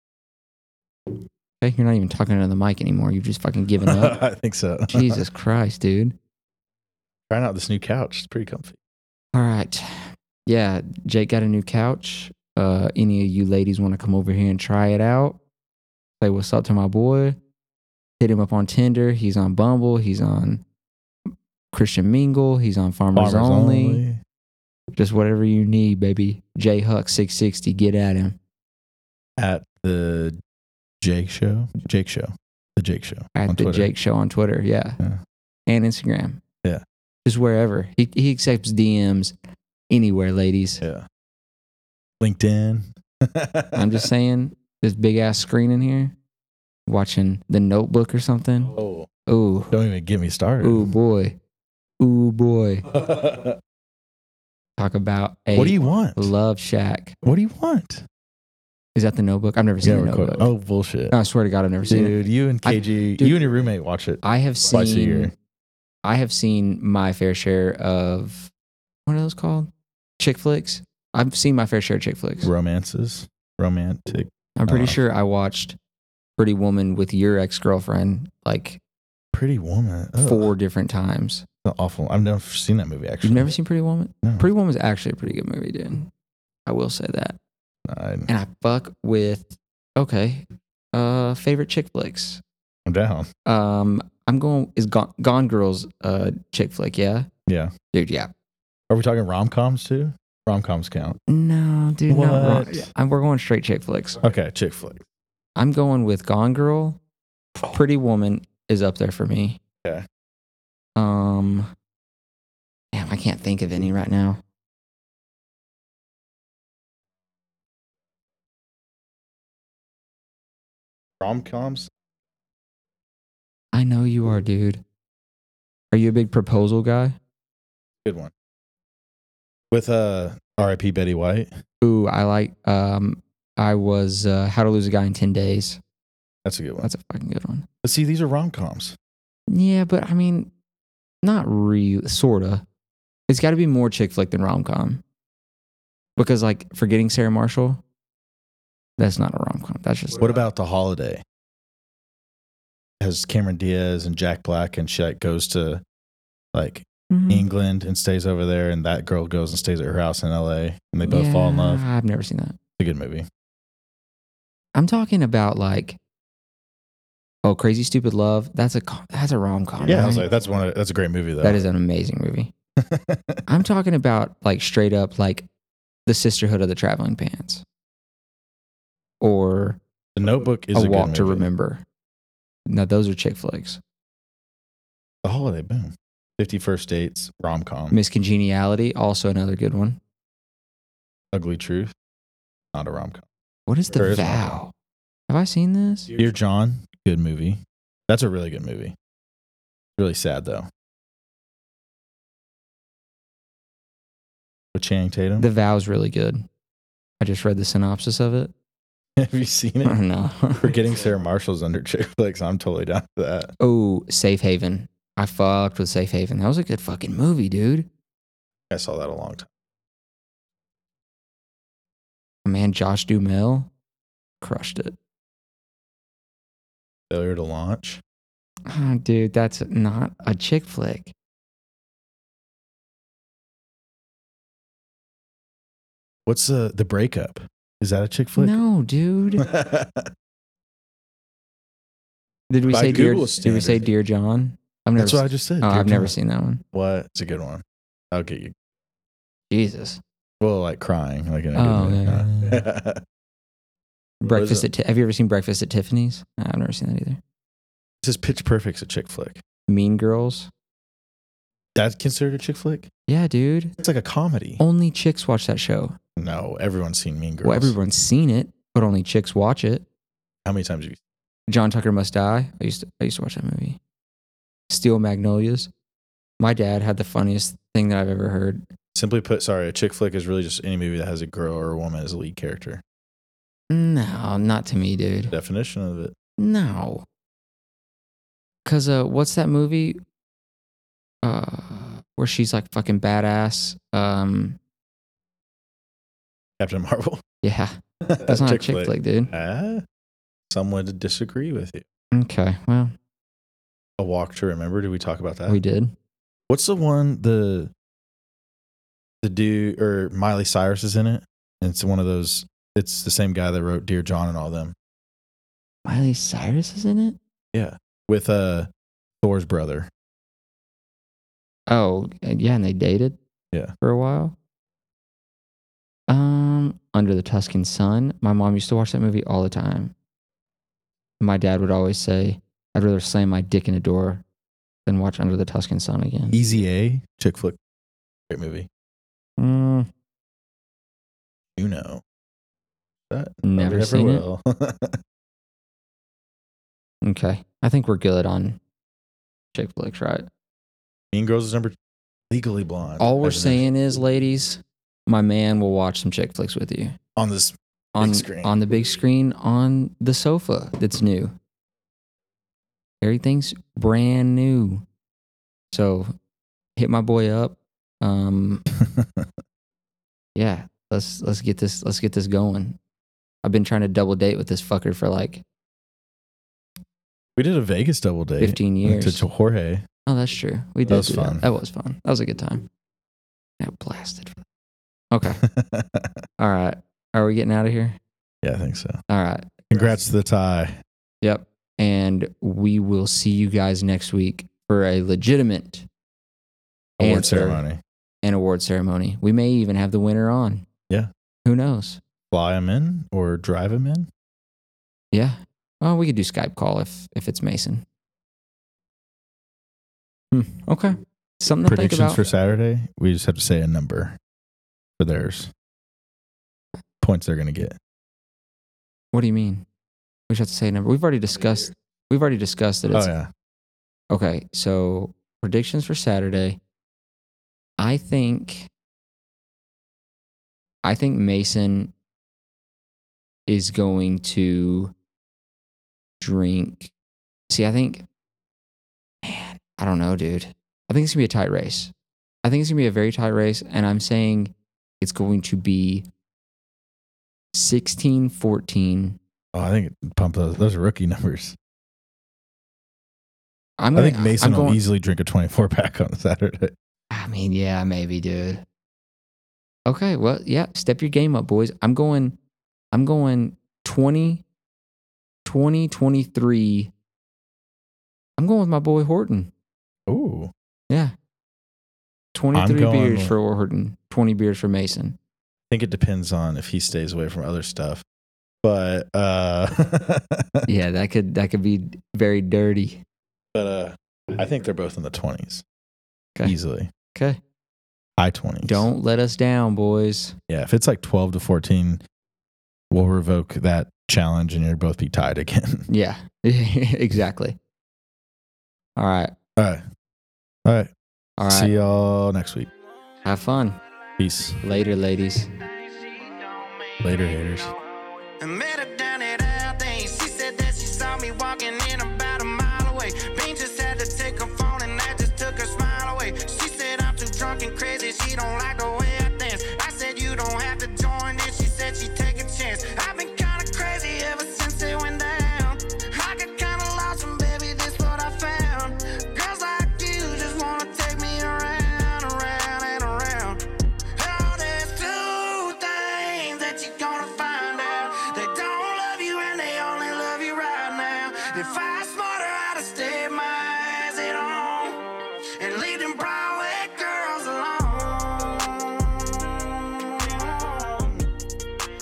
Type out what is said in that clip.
Okay, you're not even talking into the mic anymore. You've just fucking given up. I think so. Jesus Christ, dude. Trying out this new couch. It's pretty comfy. All right. Yeah, Jake got a new couch. Uh, any of you ladies want to come over here and try it out? Say what's up to my boy. Hit him up on Tinder. He's on Bumble. He's on Christian Mingle. He's on Farmers, Farmers only. only. Just whatever you need, baby. J Huck six sixty. Get at him At the Jake Show. Jake Show. The Jake Show. at on the Twitter. Jake Show on Twitter. Yeah. Yeah. and Instagram. Yeah. just wherever he he accepts DMs anywhere, ladies. Yeah. LinkedIn. I'm just saying this big ass screen in here, watching The Notebook or something. Oh, Ooh, don't even get me started. ooh boy, ooh boy. what Talk about a do you want? love shack. What do you want? Is that the Notebook? I've never seen Yeah, the we're cool. Notebook. Oh bullshit, No, I swear to God, I've never seen it. dude! You and I- KG, dude. you and your roommate watch it. I have Twice a year. seen. I have seen my fair share of what are those called? Chick flicks. I've seen my fair share of chick flicks. Romances, romantic. I'm pretty Uh. sure I watched Pretty Woman with your ex girlfriend like Pretty Woman. Ugh. four different times. Awful. I've never seen that movie. Actually, You've never seen Pretty Woman? No. Pretty Woman's actually a pretty good movie, dude. I will say that. I, And I fuck with okay. Uh favorite chick flicks. I'm down. Um I'm going is Gone, Gone Girls uh chick flick, yeah? Yeah. Dude, yeah. Are we talking rom coms too? Rom coms count. No, dude, not wrong. What? I'm, we're going straight chick flicks. Okay, chick flick. I'm going with Gone Girl. Pretty Woman is up there for me. Okay. Um, damn, I can't think of any right now. Rom coms. I know you are, dude. Are you a big proposal guy? Good one. With uh, R.I.P. Betty White. Ooh, I like. Um, I was uh, How to Lose a Guy in Ten Days. That's a good one. That's a fucking good one. But see, these are rom coms. Yeah, but I mean, not really. Sorta. It's got to be more chick flick than rom com. Because like forgetting Sarah Marshall, that's not a rom com. That's just What about the holiday? Has Cameron Diaz and Jack Black and shit goes to like Mhm. England and stays over there, and that girl goes and stays at her house in L.A. and they both fall in love. Yeah, I've never seen that. It's a good movie. I'm talking about like, oh, Crazy Stupid Love. That's a co- that's a rom com. Yeah, I was like, that's one. Of, that's a great movie though. that is an amazing movie. I'm talking about like straight up like the Sisterhood of the Traveling Pants, or the Notebook is A a, good Walk to movie. Remember. Now those are chick flicks. The Holiday, boom. Fifty First Dates rom com. Miss Congeniality, also another good one. Ugly Truth, not a rom com. What is the There is one. vow? Have I seen this? Dear John, good movie. That's a really good movie. Really sad though. With Channing Tatum. The vow's really good. I just read the synopsis of it. Have you seen I it? don't know. Forgetting Sarah Marshall's under chick flicks. I'm totally down for that. Oh, Safe Haven. I fucked with Safe Haven. That was a good fucking movie, dude. I saw that a long time. My man, Josh Dumel crushed it. Failure to launch. Ah, dude, that's not a chick flick. What's the the breakup? Is that a chick flick? No, dude. Did we By say dear? Google Did we say standards. dear John? I've never. That's what se- I just said. oh, Dear I've never John. seen that one. What? It's a good one. I'll get you. Jesus. Well, like crying, like in a Oh, good movie. yeah, Breakfast it? at. Ti- have you ever seen Breakfast at Tiffany's? Nah, I've never seen that either. This is Pitch Perfect's a chick flick. Mean Girls. That's considered a chick flick. Yeah, dude. It's like a comedy. Only chicks watch that show. No, everyone's seen Mean Girls. Oh. Well, everyone's seen it, but only chicks watch it. How many times have you? John Tucker Must Die. I used to, I used to watch that movie. Steel Magnolias. My dad had the funniest thing that I've ever heard. Simply put, sorry, a chick flick is really just any movie that has a girl or a woman as a lead character. No, not to me, dude. Definition of it. No. Cause uh, what's that movie? Uh, where she's like fucking badass. Um, Captain Marvel. yeah, that's not a chick flick, dude. Ah, someone to disagree with you. Okay, well, A Walk to Remember. Did we talk about that? we did. What's the one the the dude or Miley Cyrus is in it? And it's one of those. It's the same guy that wrote Dear John and all them Miley Cyrus is in it. with uh Thor's brother. Oh, yeah, and they dated. Yeah. For a while. Um, Under the Tuscan Sun. My mom used to watch that movie all the time. My dad would always say, "I'd rather slam my dick in a door than watch Under the Tuscan Sun again." Easy A chick flick. Great movie. Mm, You know that never seen it. it. Okay, I think we're good on chick flicks, right? mean Girls is number Legally Blonde. All we're As an saying is, ladies, my man will watch some chick flicks with you. on this on screen. on the big screen on the sofa that's new. Everything's brand new. So hit my boy up. Um yeah, let's let's get this let's get this going. I've been trying to double date with this fucker for like we did a Vegas double date. 15 years. To, to Jorge. oh that's true. We did That was do fun. That. that was fun. That was a good time. Got blasted. Okay. All right. Are we getting out of here? yeah, I think so. All right. Congrats to the tie. Yep. And we will see you guys next week for a legitimate Award answer ceremony. and award ceremony. We may even have the winner on. Yeah. Who knows? Fly him in or drive him in. Yeah. Oh, we could do Skype call if if it's Mason. Hmm. Okay. Something to think Predictions about. for Saturday. We just have to say a number for theirs. Points they're gonna get. what do you mean? We just have to say a number. We've already discussed. We've already discussed that Oh it's yeah. Okay, so predictions for Saturday. I think I think Mason is going to drink. See, I think man, I don't know, dude. I think it's going to be a tight race. I think it's going to be a very tight race and I'm saying it's going to be 16-14. Oh, I think it pump those. Those are rookie numbers. I'm I gonna- think Mason I'm will going, easily drink a 24 pack on Saturday. I mean, yeah, maybe, dude. Okay, well, yeah, step your game up, boys. I'm going I'm going 20 20 23. I'm going with my boy Horton. Ooh. Yeah. 23 going beers with- for Horton, 20 beers for Mason. I think it depends on if he stays away from other stuff. But uh Yeah, that could that could be very dirty. but uh I think they're both in the 20s. Okay. Easily. Okay. High 20s. Don't let us down, boys. Yeah, if it's like 12 to 14, we'll revoke that challenge and you'll both be tied again. Yeah. exactly. All right. All right. All right. All right. See y'all next week. Have fun. Peace. Later, ladies. Later, haters. I met her down at Al Thing. She said that she saw me walking in about a mile away. Bean just had to take her phone and I just took her smile away. She said I'm too drunk and crazy. She don't like the way.